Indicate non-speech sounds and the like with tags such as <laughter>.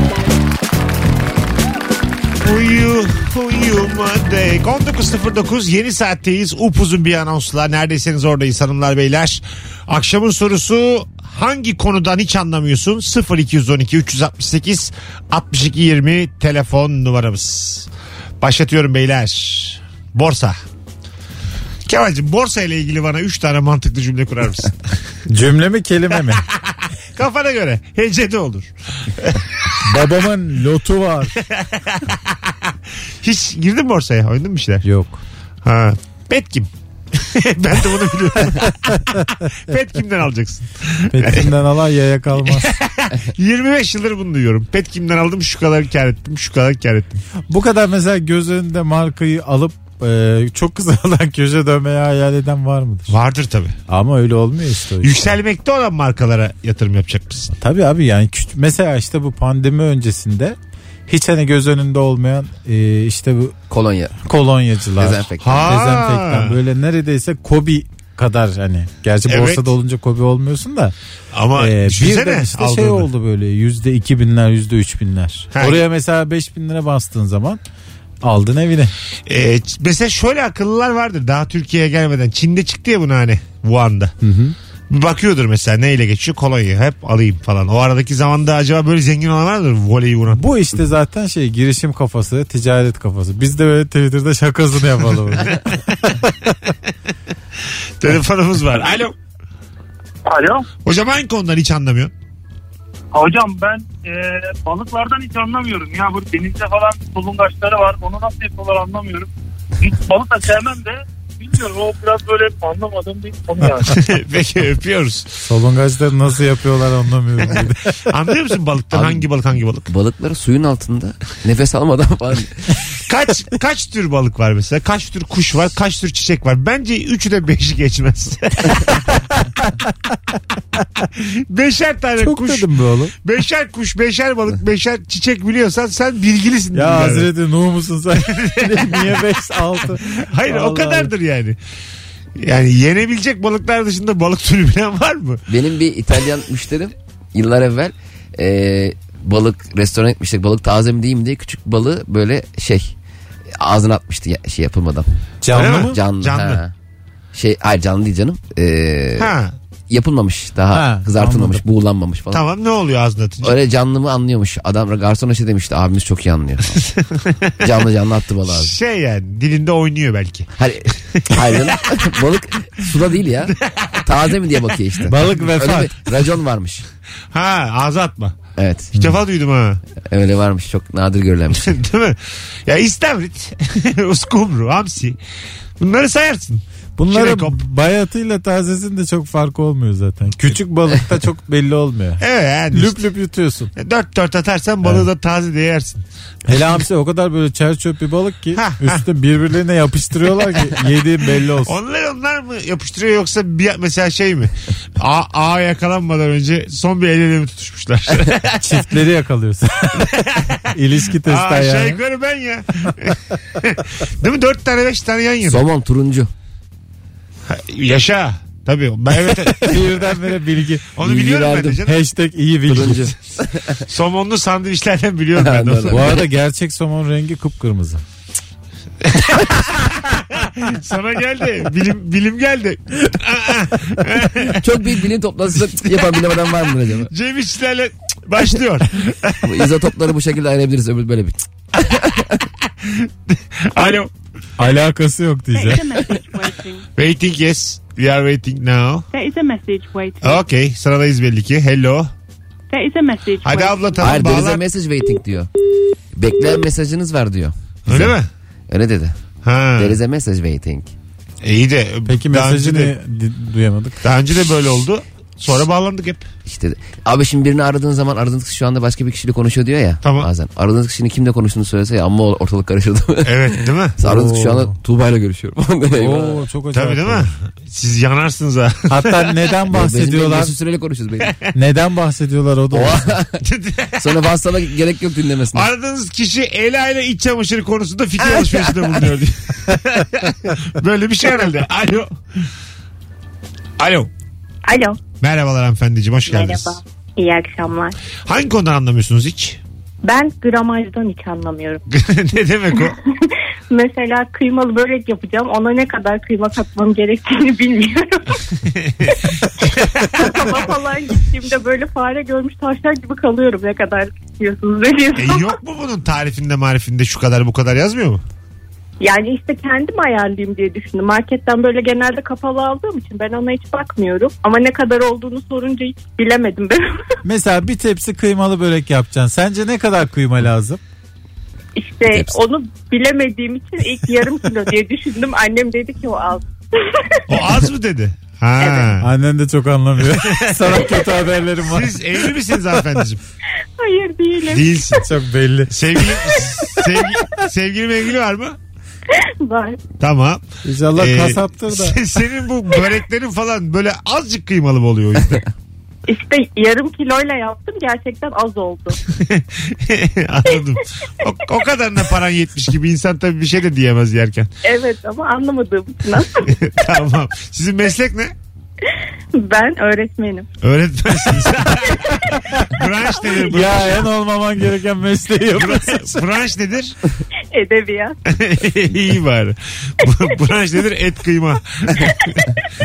Uyu, uyuma day. 19.09 yeni saatteyiz. Upuzun bir anonsla. Neredeyseniz oradayız hanımlar beyler. Akşamın sorusu hangi konudan hiç anlamıyorsun? 0212 368 62 20 telefon numaramız. Başlatıyorum beyler. Borsa. Kemal'cim borsa ile ilgili bana 3 tane mantıklı cümle kurar mısın? Cümle mi kelime mi? Kafana göre. Hecede olur. <laughs> Babamın lotu var. Hiç girdin mi borsaya? Oynadın mı bir şeyler? Yok. Ha. Petkim. <laughs> ben de bunu biliyorum. <laughs> Petkim'den alacaksın. Petimden alan yaya <laughs> kalmaz. 25 yıldır bunu duyuyorum. Petkim'den aldım şu kadar kar ettim şu kadar kar ettim. Bu kadar mesela göz önünde markayı alıp e, çok kısadan köşe dönmeyi hayal eden var mıdır? Vardır tabi. Ama öyle olmuyor işte. o iş. Yükselmekte olan markalara yatırım yapacak mısın? Tabii abi yani küç- mesela işte bu pandemi öncesinde hiç hani göz önünde olmayan e, işte bu Kolonya. kolonyacılar. Dezenfektan. Ha. Dezenfektan böyle neredeyse Kobi kadar hani. Gerçi Evet. borsada olunca Kobi olmuyorsun da. Ama Ee, düşünsene birden işte aldığını. şey oldu böyle yüzde iki binler yüzde üç binler. Ha. Oraya mesela beş bin lira bastığın zaman aldın evini. Ee, ç- mesela şöyle akıllılar vardır daha Türkiye'ye gelmeden. Çin'de çıktı ya bunu hani Wuhan'da. Bir bakıyordur mesela neyle geçiyor kolonya hep alayım falan. O aradaki zamanda acaba böyle zengin olan vardır voleyi vuran. Bu işte zaten şey girişim kafası, ticaret kafası. Biz de böyle Twitter'da şakasını yapalım. <laughs> Telefonumuz var. Alo. Alo. Hocam hangi konudan hiç anlamıyorsun? Hocam ben e, balıklardan hiç anlamıyorum. Ya bu denizde falan solungaçları var. Onu nasıl yapıyorlar anlamıyorum. Hiç balık da sevmem de bilmiyorum. O biraz böyle anlamadığım bir konu yani. <laughs> Peki öpüyoruz. Solungaçları nasıl yapıyorlar anlamıyorum. bir de. Anlıyor musun balıktan Abi- hangi balık hangi balık? Balıkları suyun altında nefes almadan <laughs> var. Kaç kaç tür balık var mesela? Kaç tür kuş var? Kaç tür çiçek var? Bence üçü de beşi geçmez. <laughs> beşer tane <laughs> Çok kuş, dedim be oğlum. beşer kuş, beşer balık, beşer çiçek biliyorsan sen bilgilisin. Ya yani. Hazreti Nuh musun <laughs> sen? Niye beş altı? Hayır o Vallahi. kadardır yani. Yani yenebilecek balıklar dışında balık türü bilen var mı? Benim bir İtalyan müşterim yıllar evvel e, balık restoran gitmiştik. Balık taze mi değil mi diye küçük balığı böyle şey ağzına atmıştı ya- şey yapılmadan. Canlı Öyle mı? mi? Canlı. Canlı. ha. Şey hayır canlı değil canım. E, Ha yapılmamış daha Ha, kızartılmamış buğulanmamış falan. tamam ne oluyor ağzına atınca? Öyle canlı mı anlıyormuş. Adam garsona şey demişti abimiz çok iyi anlıyor. canlı canlı attı balığı abi. Şey yani dilinde oynuyor belki. Hayır, <laughs> hayır canım. balık suda değil ya. Taze mi diye bakıyor işte. Balık Öyle vefat. bir racon varmış. Ha ağza atma. Evet. İlk defa duydum ha. Öyle varmış. Çok nadir görülen bir şey. <laughs> Değil mi? Ya istavrit, <laughs> uskumru, hamsi. Bunları sayarsın. Bunların Çinekop. bayatıyla tazesinde çok farkı olmuyor zaten. Küçük balıkta çok belli olmuyor. Evet yani. <laughs> Lüp lüp yutuyorsun. işte. Dört dört atarsan balığı da taze diye yersin. Hele hamsi o kadar böyle çer çöp bir balık ki Ha, üstüne birbirlerine yapıştırıyorlar <laughs> ki yediğin belli olsun. Onlar onlar mı yapıştırıyor yoksa bir mesela şey mi? A, A yakalanmadan önce son bir el ele mi <laughs> tutuşmuşlar? <laughs> Çiftleri yakalıyorsun. İlişki Aa, şey testi aşağı yani. yukarı ben ya. <laughs> Değil mi? Dört tane beş tane yan yana. Somon turuncu. Yaşa. Tabii. Ben evet. <laughs> Birdenbire bilgi. Onu biliyorum ben de verdim. <laughs> canım. Hashtag iyi bilgi. Turuncu. Somonlu sandviçlerden biliyorum <laughs> ben de onu. Bu arada gerçek somon rengi kıpkırmızı. Sana geldi. Bilim, bilim geldi. Çok büyük bilim toplantısı yapan bilim adam var mı acaba? Cem İşçilerle <laughs> başlıyor. Bu izotopları bu şekilde ayırabiliriz. Öbür böyle bir. Alo. Alakası yok There is diyeceğim. a message waiting. Waiting yes. We are waiting now. There is a message waiting. Okay. Sıradayız belli ki. Hello. There is a message Hadi waiting. abla tamam Hayır there is a bağlan. message waiting diyor. Bekleyen mesajınız var diyor. Öyle mi? Öyle dedi. Ha. There is a message waiting. İyi de. Peki daha mesajı önce de- ne Di- duyamadık? Daha önce de böyle oldu. Sonra bağlandık hep. İşte de- abi şimdi birini aradığın zaman aradığınız kişi şu anda başka bir kişiyle konuşuyor diyor ya. Tamam. Bazen. Aradığınız kişinin kimle konuştuğunu söylese ya amma ortalık karışırdı. Evet değil mi? aradığınız kişi şu anda Tuğba'yla <laughs> görüşüyorum. Eyvah. Oo çok acayip. Tabii değil mi? Siz yanarsınız ha. <laughs> Hatta Bahsediyorlar. neden bahsediyorlar? Mesut <laughs> Süreyle konuşuyoruz. Benim. neden bahsediyorlar o da? Sonra WhatsApp'a gerek yok dinlemesine. Aradığınız kişi Ela ile iç çamaşırı konusunda fikir alışverişinde bulunuyor diye. Böyle bir şey herhalde. Alo. Alo. Alo. Merhabalar hanımefendiciğim hoş geldiniz. Merhaba. İyi akşamlar. Hangi konudan anlamıyorsunuz hiç? <laughs> Ben gramajdan hiç anlamıyorum. ne demek o? Mesela kıymalı börek yapacağım. Ona ne kadar kıyma katmam gerektiğini <laughs> bilmiyorum. <laughs> Kasaba falan gittiğimde böyle fare görmüş taşlar gibi kalıyorum. Ne kadar E, istiyorsunuz veriyorsunuz. yok mu bunun tarifinde marifinde şu kadar bu kadar yazmıyor mu? Yani işte kendim ayarlayayım diye düşündüm. Marketten böyle genelde kapalı aldığım için ben ona hiç bakmıyorum. Ama ne kadar olduğunu sorunca hiç bilemedim ben. <laughs> Mesela bir tepsi kıymalı börek yapacaksın. Sence ne kadar kıyma lazım? işte Hepsi. onu bilemediğim için ilk yarım kilo diye düşündüm. Annem dedi ki o al. O az mı dedi? Ha. Annen de çok <laughs> anlamıyor. Sana kötü haberlerim var. Siz evli misiniz hanımefendiciğim? Hayır değilim. Değilsin. Çok belli. Sevgili, sevgi, sevgili mevgili var mı? Var. Tamam. İnşallah Ee, kasaptır da. se- Senin bu böreklerin falan böyle azıcık kıymalı mı oluyor o yüzden? <laughs> İşte yarım kiloyla yaptım gerçekten az oldu. Anladım. O, o kadarına paran yetmiş gibi insan tabii bir şey de diyemez yerken. <laughs> Evet ama anlamadığım için tamam. Sizin meslek ne? <laughs> ben öğretmenim. Öğretmensiniz. <laughs> branş nedir? Branş, <laughs> Ya en olmaman gereken mesleği <laughs> yapıyorsun. branş nedir? Edebiyat. <laughs> İyi bari. Bu- branş nedir? Et kıyma. <laughs>